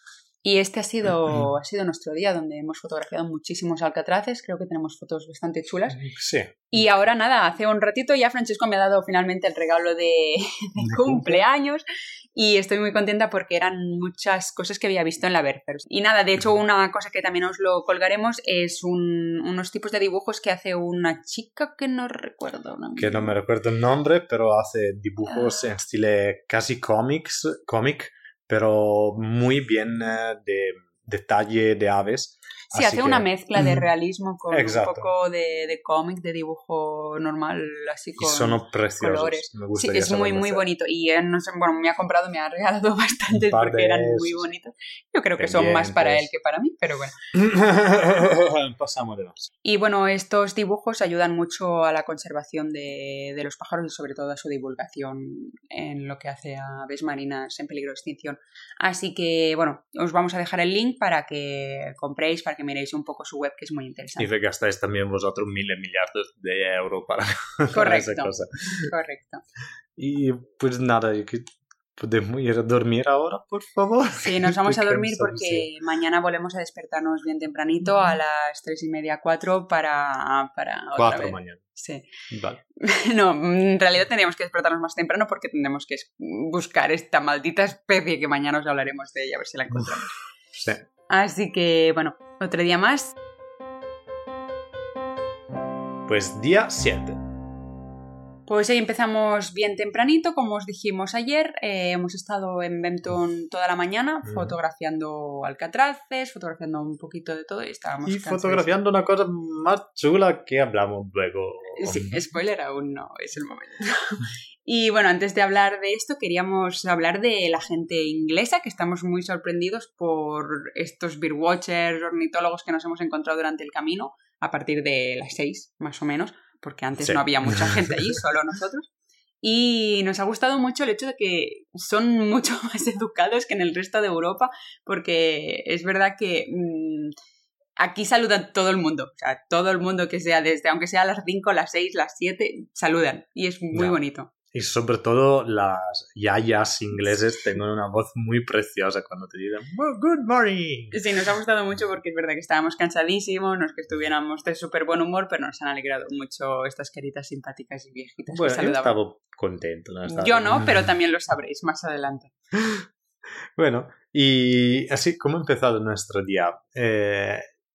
Y este ha sido, ha sido nuestro día donde hemos fotografiado muchísimos alcatraces, creo que tenemos fotos bastante chulas. Sí. Y ahora nada, hace un ratito ya Francesco me ha dado finalmente el regalo de, cumpleaños y estoy muy contenta porque eran muchas cosas que había visto en la Berfers. Y nada, de hecho una cosa que también os lo colgaremos es unos tipos de dibujos que hace una chica que no recuerdo. Que no me recuerdo el nombre, pero hace dibujos en estilo casi cómics, cómic pero muy bien eh, de detalle de aves Sí, hace una mezcla de realismo con un poco de, de cómic, de dibujo normal, así con y son preciosos. colores. Me sí, es muy, muy bonito. Y él, no sé, bueno, me ha comprado, me ha regalado bastante porque eran muy bonitos. Yo creo que son más para él que para mí, pero bueno. Pasamos de más. Y bueno, estos dibujos ayudan mucho a la conservación de, de los pájaros y sobre todo a su divulgación en lo que hace a aves marinas en peligro de extinción. Así que, bueno, os vamos a dejar el link para que compréis, para que miréis un poco su web, que es muy interesante. Y que gastáis también vosotros miles millardos de euros para, correcto, esa cosa. Correcto. Y pues nada, ¿Podemos ir a dormir ahora, por favor? Sí, nos vamos a dormir porque mañana volvemos a despertarnos bien tempranito a las tres y media, cuatro para... para cuatro mañana. Sí. Vale. No, en realidad tendríamos que despertarnos más temprano porque tendremos que buscar esta maldita especie que mañana os hablaremos de ella, a ver si la encontramos. Sí. Así que, bueno, otro día más. Pues día 7. Pues ahí empezamos bien tempranito, como os dijimos ayer. Eh, hemos estado en Benton toda la mañana fotografiando alcatraces, fotografiando un poquito de todo y estábamos. Y fotografiando una cosa más chula que hablamos luego. Sí, spoiler aún no, es el momento. Y bueno, antes de hablar de esto, queríamos hablar de la gente inglesa, que estamos muy sorprendidos por estos birdwatchers, ornitólogos que nos hemos encontrado durante el camino, a partir de las seis, más o menos, porque antes no había mucha gente allí, solo nosotros. Y nos ha gustado mucho el hecho de que son mucho más educados que en el resto de Europa, porque es verdad que mm, aquí saludan todo el mundo. O sea, todo el mundo que sea desde, aunque sea a las 5, las 6, las 7, saludan. Y es muy bonito. Y sobre todo las yayas ingleses tienen una voz muy preciosa cuando te dicen good morning. Sí, nos ha gustado mucho porque es verdad que estábamos cansadísimos, no es que estuviéramos de súper buen humor, pero nos han alegrado mucho estas caritas simpáticas y viejitas. Bueno, yo estaba contento. Yo no, pero también lo sabréis más adelante. bueno, y así como ha empezado nuestro día. Eh,